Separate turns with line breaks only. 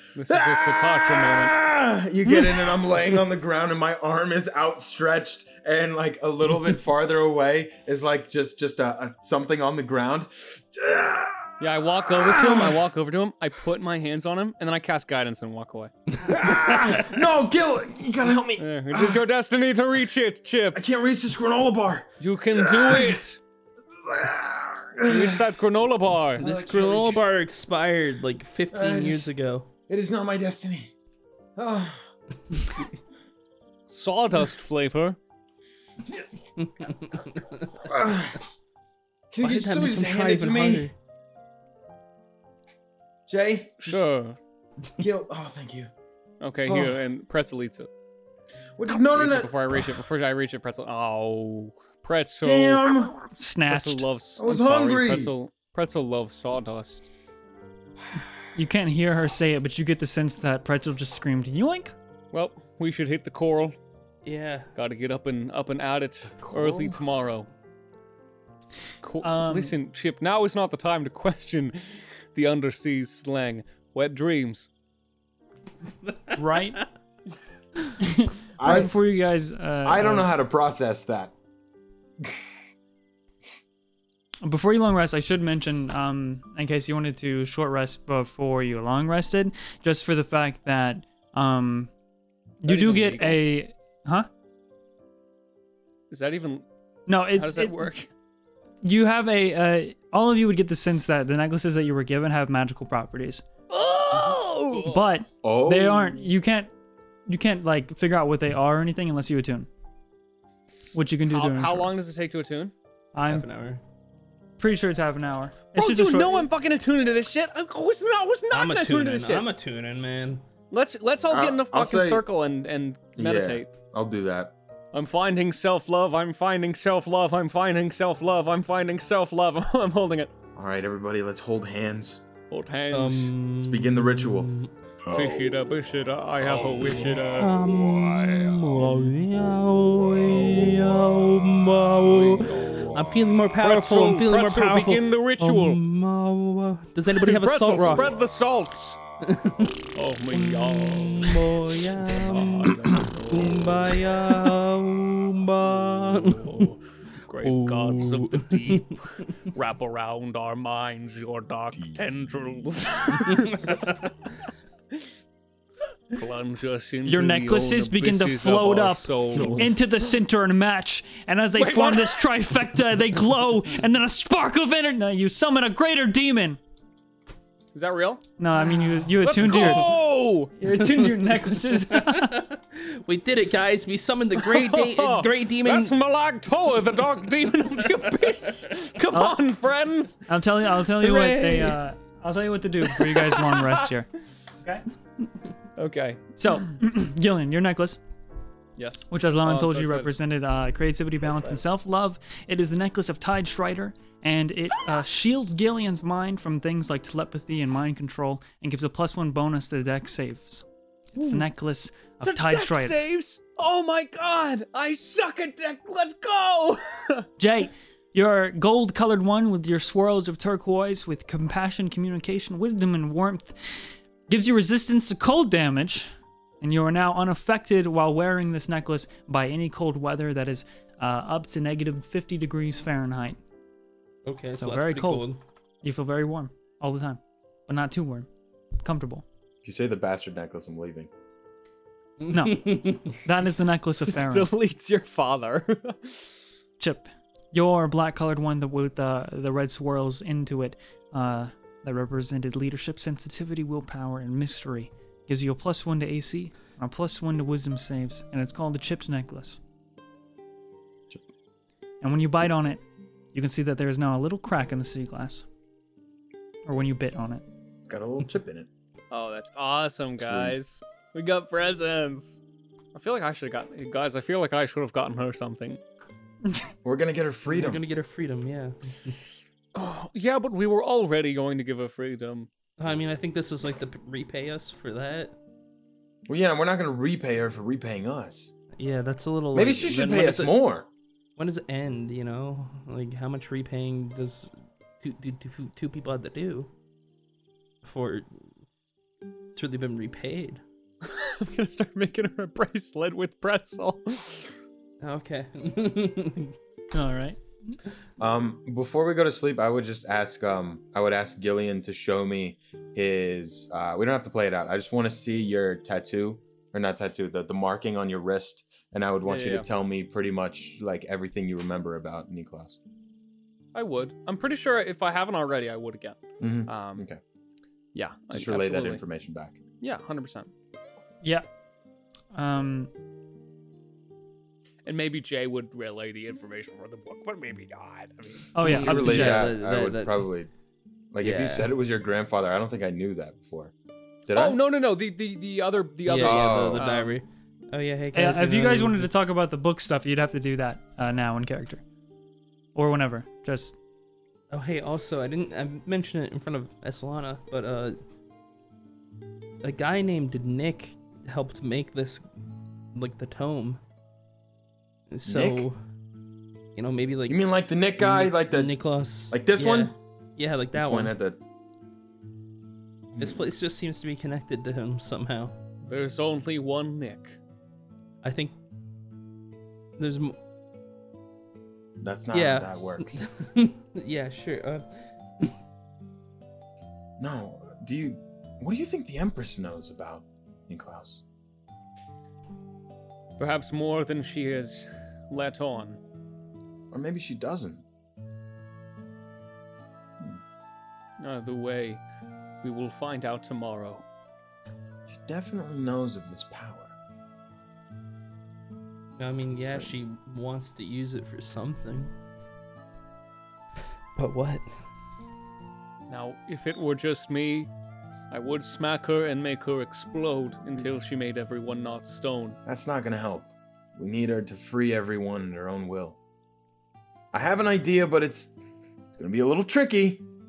This is a Satasha moment.
Ah! You get in, and I'm laying on the ground, and my arm is outstretched, and like a little bit farther away is like just just a, a something on the ground. Ah!
Yeah, I walk over to him. I walk over to him. I put my hands on him, and then I cast guidance and walk away. Ah!
No, Gil, you gotta help me.
There, It is your ah! destiny to reach it, Chip.
I can't reach this granola bar.
You can do it. Reach that granola bar.
This
can't
granola
reach-
bar expired like 15
I
years
just-
ago.
It is not my destiny. Oh.
Sawdust flavor.
Can
Why
you
did that
somebody
make
just hand it to
even
me?
harder?
Jay,
Sure.
Gil. Oh, thank you.
Okay,
Oh.
here, and Pretzel eats it.
What, no, no, no.
Before I reach it, before I reach it, Pretzel. Oh, Pretzel.
Damn.
Pretzel
Snatched.
loves.
I was
I'm sorry,
hungry.
Pretzel. Pretzel loves sawdust.
You can't hear her say it, but you get the sense that Pretzel just screamed yoink.
Well, we should hit the coral.
Yeah.
Got to get up and up and at it early tomorrow. Co-
Um,
Listen, Chip. Now is not the time to question the undersea slang. Wet dreams.
Right? right
I,
before you guys. Uh,
I don't
uh,
know how to process that.
Before you long rest, I should mention, um, in case you wanted to short rest before you long rested, just for the fact that um, you
That
do get
legal?
a, huh?
Is that even?
No, it,
How does that
it-
work?
You have a, uh, all of you would get the sense that the necklaces that you were given have magical properties,
Oh!
but
Oh,
they aren't. You can't, you can't like figure out what they are or anything unless you attune. Which you can do.
How,
during
how
short
long does it take to attune?
I'm
Half an hour.
pretty sure it's half an hour. It's
Bro,
just a
you
short-
know I'm fucking attuned to this shit. I was not, I was not
I'm a
gonna attune to
tuning.
this shit.
I'm a tuning, man.
Let's let's all get in a
I'll- I'll
fucking
say-
circle and and meditate.
I'll do that.
I'm finding self love. I'm finding self love. I'm finding self love. I'm finding self love. I'm holding it.
All right, everybody, let's hold hands.
Hold hands.
Um,
Let's begin the ritual.
Fish it up, it up. I have a wish it up.
I'm feeling more powerful. I'm feeling more
pretzel,
powerful.
begin the ritual.
Um, does anybody have a
Pretzel,
salt rock?
spread the salts. oh my god.
Kumbaya, kumbaya, umba.
Great gods of the deep, wrap around our minds your dark tendrils. Plunge us into
Your necklaces begin to float up
souls.
into the center and match. And as they
Wait,
form
what?
this trifecta, they glow, and then a spark of energy. No, you summon a greater demon.
Is that real?
No, I mean you you
Let's
attuned to your
go!
you attuned to your necklaces.
We did it, guys. We summoned the great de- great demon.
That's Malag Toa, the dark demon of the abyss. Come on, friends.
I'll tell you I'll tell you what they uh I'll tell you what to do for you guys long rest here. Okay.
Okay.
So, Gillion, your necklace,
Yes.
which Aslana
Oh,
told
so
you
excited.
represented uh, creativity, balance, and self-love. It is the necklace of Tide Strider, and it uh, shields Gillion's mind from things like telepathy and mind control, and gives a plus one bonus to the deck saves. It's the necklace of
The
Tide
deck
Strider.
saves. Oh my god! I suck at deck. Let's go.
Jay, your gold colored one with your swirls of turquoise with compassion, communication, wisdom, and warmth gives you resistance to cold damage, and you are now unaffected while wearing this necklace by any cold weather that is uh, up to negative 50 degrees Fahrenheit.
Okay, so,
So
that's
very cold.
cold.
You feel very warm all the time, but not too warm. Comfortable.
If you say the bastard necklace, I'm leaving.
No, that is the necklace of Pharaoh.
Deletes your father.
Chip, your black colored one that with uh, the red swirls into it uh, that represented leadership, sensitivity, willpower, and mystery gives you a plus one to AC and a plus one to wisdom saves, and it's called the chipped necklace.
Chip.
And when you bite on it, you can see that there is now a little crack in the sea glass. Or when you bit on it.
It's got a little chip in it.
oh, that's awesome, guys. We got presents. I feel like I should have gotten guys. I feel like I should have gotten her something.
We're gonna get her freedom.
We're gonna get her freedom, yeah.
Oh, Yeah, but we were already going to give her freedom.
I mean, I think this is like to repay us for that.
Well, yeah, we're not gonna repay her for repaying us.
Yeah, that's a little.
Maybe
like,
she should pay us
it-
more.
When does it end? You know, like how much repaying does two, two, two, two people have to do before it's really been repaid?
I'm gonna start making her a bracelet with pretzel.
Okay.
All right.
Um, before we go to sleep, I would just ask. Um, I would ask Gillion to show me his. Uh, we don't have to play it out. I just want to see your tattoo, or not tattoo, the the marking on your wrist, and I would want
Yeah,
you
yeah,
to tell me pretty much like everything you remember about Niklas.
I would. I'm pretty sure if I haven't already, I would again.
Mm-hmm.
Um,
Okay.
Yeah.
Just
I-
relay that information back.
Yeah, hundred percent.
Yeah. Um.
And maybe Jay would relay the information for the book, but maybe not. I mean,
Oh yeah.
If you
Up
relay
Jay.
Yeah,
that,
that-
I would
that-
probably. Like if you said it was your grandfather, I don't think I knew that before. Did I?
oh no, no, no. The the the other the
yeah,
other.
yeah,
Oh.
the, the
um,
diary. Oh yeah, hey
Yeah,
guys.
if you guys wanted to talk about the book stuff, you'd have to do that uh, now in character, or whenever. Just
Oh hey, also I didn't I mentioned it in front of Aslana, but uh, a guy named Nick helped make this, like the tome. So,
Nick?
you know, maybe like
You mean like the Nick guy, like the
Nicholas,
like this
yeah.
one?
Yeah, like that
Point
one.
at the.
This place just seems to be connected to him somehow.
There's only one Nick.
I think there's. M-
That's not
Yeah.
how that works.
yeah, sure. Uh,
no. Do you? What do you think the Empress knows about Niklaus?
Perhaps more than she has let on.
Or maybe she doesn't. Hmm.
Either way, we will find out tomorrow.
She definitely knows of this power.
I mean, yeah,
So-
she wants to use it for something. But what?
Now, if it were just me, I would smack her and make her explode until she made everyone not stone.
That's not gonna help. We need her to free everyone in her own will. I have an idea, but it's it's gonna be a little tricky.